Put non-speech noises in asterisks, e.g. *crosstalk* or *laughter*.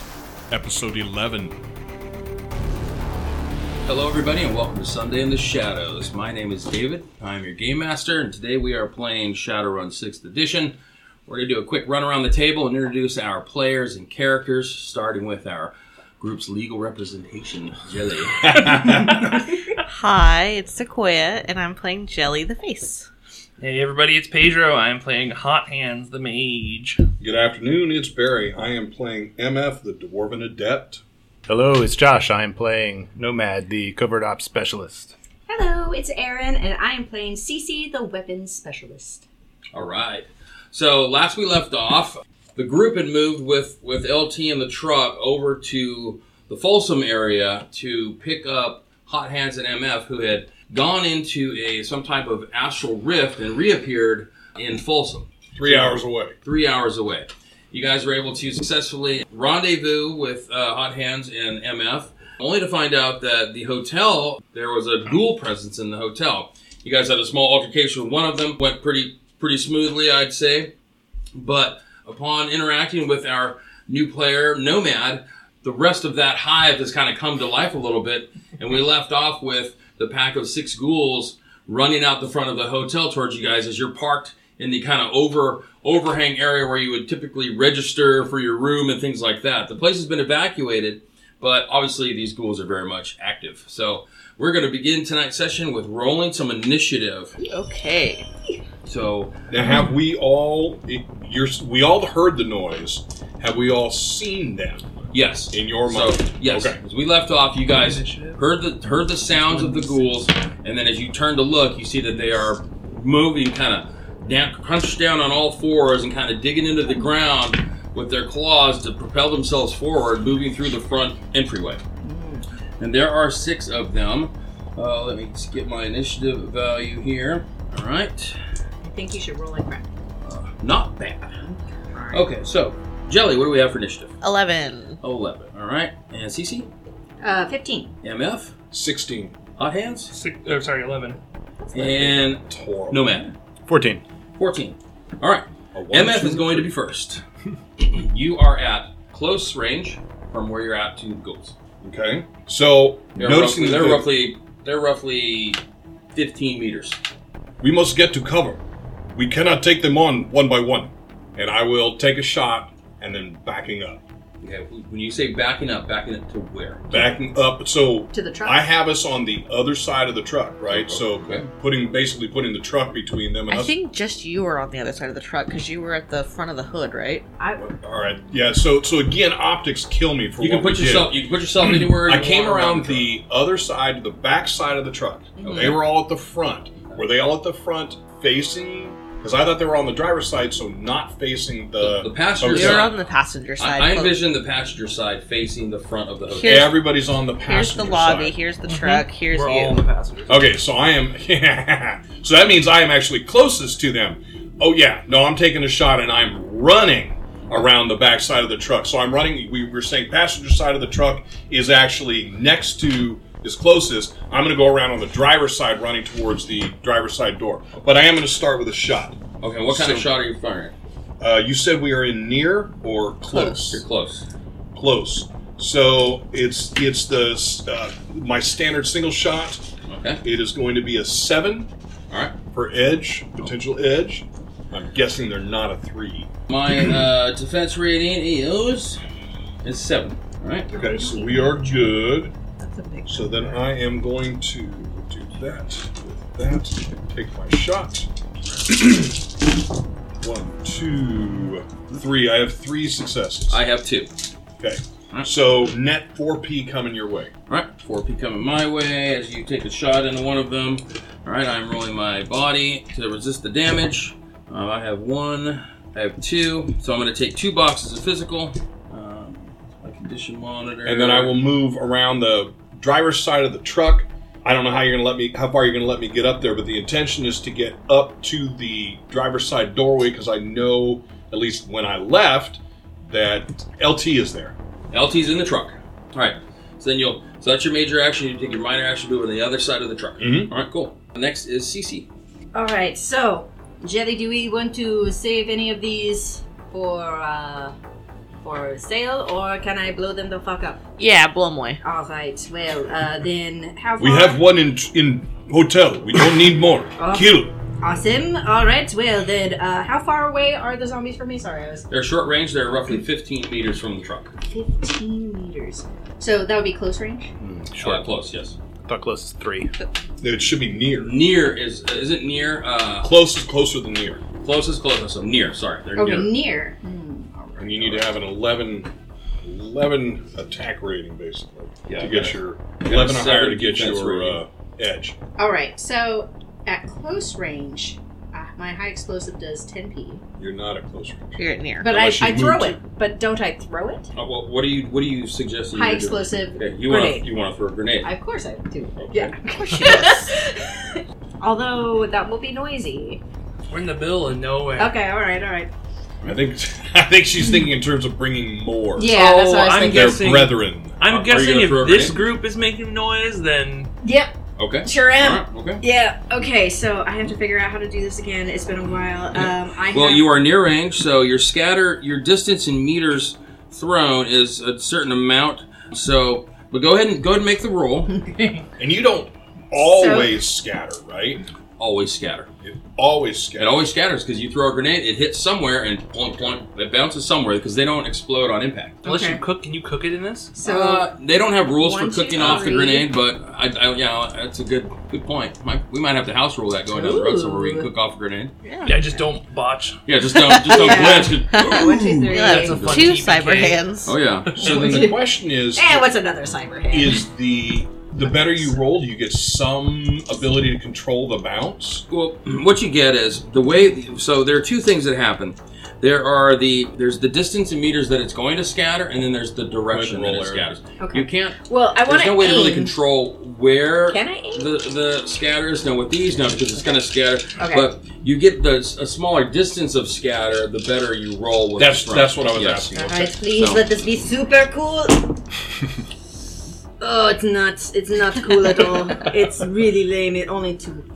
episode 11. Hello, everybody, and welcome to Sunday in the Shadows. My name is David. I'm your game master, and today we are playing Shadowrun 6th Edition. We're going to do a quick run around the table and introduce our players and characters, starting with our group's legal representation, Jelly. Hi, it's Sequoia, and I'm playing Jelly the Face. Hey everybody, it's Pedro. I'm playing Hot Hands the Mage. Good afternoon, it's Barry. I am playing MF, the Dwarven Adept. Hello, it's Josh. I am playing Nomad, the covert ops specialist. Hello, it's Erin, and I am playing Cece, the weapons specialist. All right. So last we left off, the group had moved with with LT and the truck over to the Folsom area to pick up Hot Hands and MF, who had gone into a some type of astral rift and reappeared in Folsom, Three hours away. three hours away. You guys were able to successfully rendezvous with uh, Hot Hands and MF, only to find out that the hotel there was a dual presence in the hotel. You guys had a small altercation with one of them, went pretty pretty smoothly, I'd say. But upon interacting with our new player, Nomad, the rest of that hive has kind of come to life a little bit, and we left off with the pack of six ghouls running out the front of the hotel towards you guys as you're parked in the kind of over overhang area where you would typically register for your room and things like that. The place has been evacuated, but obviously these ghouls are very much active. So we're going to begin tonight's session with rolling some initiative. Okay. So Now, have we all, you're, we all heard the noise. Have we all seen them yes, in your So mind? yes, Okay. as we left off, you guys heard the heard the sounds of the ghouls, and then as you turn to look, you see that they are moving, kind of down, crunched down on all fours, and kind of digging into the ground with their claws to propel themselves forward, moving through the front entryway. And there are six of them. Uh, let me just get my initiative value here. All right, I think you should roll like crap. not bad. Okay, so Jelly, what do we have for initiative? 11. Eleven. All right, and Cece, Uh, 15. MF, 16. Hot Hands. Six, oh, sorry, eleven. And It's horrible. Nomad. 14. 14. All right. A one, MF two, is going to be first. *laughs* you are at close range from where you're at to the ghouls. Okay. So, They're noticing roughly, that the- they're roughly they're roughly 15 meters. we must get to cover. We cannot take them on one by one. And I will take a shot and then backing up. Okay. When you say backing up, backing up to where? Backing up. So, To the truck. I have us on the other side of the truck, right? So Okay. putting basically putting the truck between them and I us. think just you were on the other side of the truck because you were at the front of the hood, right? I- All right, yeah. So so again, optics kill me for You can what we put did. yourself. You can put yourself anywhere. I you came want around truck. the other side, the back side of the truck. Mm-hmm. They were all at the front. Were they all at the front facing? Because I thought they were on the driver's side, so not facing the, The- the passenger We Okay. side. were on the passenger side. I, I Well, envision the passenger side facing the front of the hotel. Here- Here's- Everybody's on the here's passenger the lobby, side. here's the truck, here's Mm-hmm. We're you. all the passengers. Okay, so I am. *laughs* so that means I am actually closest to them. Oh yeah, no, I'm taking a shot and I'm running around the back side of the truck. So I'm running. We were saying passenger side of the truck is actually next to is closest. I'm going to go around on the driver's side, running towards the driver's side door. But I am going to start with a shot. Okay. What kind of So- shot are you firing? Uh, you said we are in near or You're close? close. Close. So it's it's the uh, my standard single shot. Okay. It is going to be a seven. All right. for edge, potential edge. I'm guessing they're not a three. My uh, defense rating is is seven. All right. Okay, so we are good. That's a big So then I am going to do that with that. Take my shot. *clears throat* One, two, three. I have three successes. I have two. Okay. So net four P coming your way. All right, four P coming my way as you take a shot into one of them. All right, I'm rolling my body to resist the damage. Uh, I have one, I have two, so I'm going to take two boxes of physical. Um, my condition monitor, And then I will move around the driver's side of the truck. I don't know how you're gonna let me, how far you're gonna let me get up there, but the intention is to get up to the driver's side doorway because I know, at least when I left, that LT is there. LT's in the truck. All right, so then you'll so that's your major action. You take your minor action move on the other side of the truck. Mhm. All right, cool. Next is CC. All right, so Jelly, do we want to save any of these for uh, for sale, or can I blow them the fuck up? Yeah, blow 'em away. All right. Well, uh, then how far? We have one in in hotel. We don't need more. Oh. Kill. Awesome. All right. Well, then uh, how far away are the zombies from me? Sorry, I was They're short range. They're roughly 15 meters from the truck. 15 meters. So that would be close range. Short, close. Yes. Hmm, Thought close is three. It should be near. Near is is it near? Uh, Close is closer than near. close is close. So near. Sorry, they're Okay, near. near. Hmm. And you need to have an 11, 11 attack rating, basically, Yeah, to okay. get your 11 or higher to seven get defense your uh, rating. edge. All right. So at close range, uh, my high explosive does 10p. You're not at close range. You're at near. But I, Unless you I throw move to- it. But don't I throw it? Uh, well, what do you what do you suggest? that you High do? explosive Okay, you want grenade. you want to throw a grenade? Of course I do. Okay. *laughs* Yeah. *laughs* Although that will be noisy. We're in the middle of nowhere. Okay, all right, all right. I think *laughs* I think she's thinking in terms of bringing more. Yeah, that's what I was I'm thinking. They're guessing- brethren. Are- I'm Uh, are you guessing gonna if throw a this grenade? group is making noise, then Yep, Okay. sure All am. right, okay. Yeah. Okay. So I have to figure out how to do this again. It's been a while. Um, I Well, have, you are near range, so your scatter, your distance in meters thrown is a certain amount. So, but go ahead and go ahead and make the *laughs* roll. And you don't always scatter, right? always scatter. It always It scatters. always scatters because you throw a grenade, it hits somewhere and plunk, plunk, it bounces somewhere because they don't explode on impact. unless Okay. you cook, can you cook it in this? So uh, they don't have rules one, for two, cooking off the three. grenade, but I, I, yeah, that's a good good point. Might, we might have to house rule that going down the road somewhere we can Ooh. cook off a grenade. Yeah, I just don't botch. Yeah, just don't just don't Yeah. glance. *laughs* 'cause- one, *clears throat* two, three. You'll have That's a fun two TPK. cyber hands. oh yeah. So then the question is, Eh, what's another cyber hand? is the the better you roll, do you get some ability to control the bounce? Well, what you get is the way. So there are two things that happen. There are the there's the distance in meters that it's going to scatter, and then there's the direction that Roll it area. scatters. Okay. You can't. well, I want There's to no way to really control where Can I aim? the the scatters. Now with these, no, because it's going to scatter. Okay. But you get the a smaller distance of scatter, the better you roll. With That's the front. that's what I was Yes. asking. All Okay. right, please So- let this be super *laughs* cool. oh, it's not. It's not cool at all. It's really lame. It only two.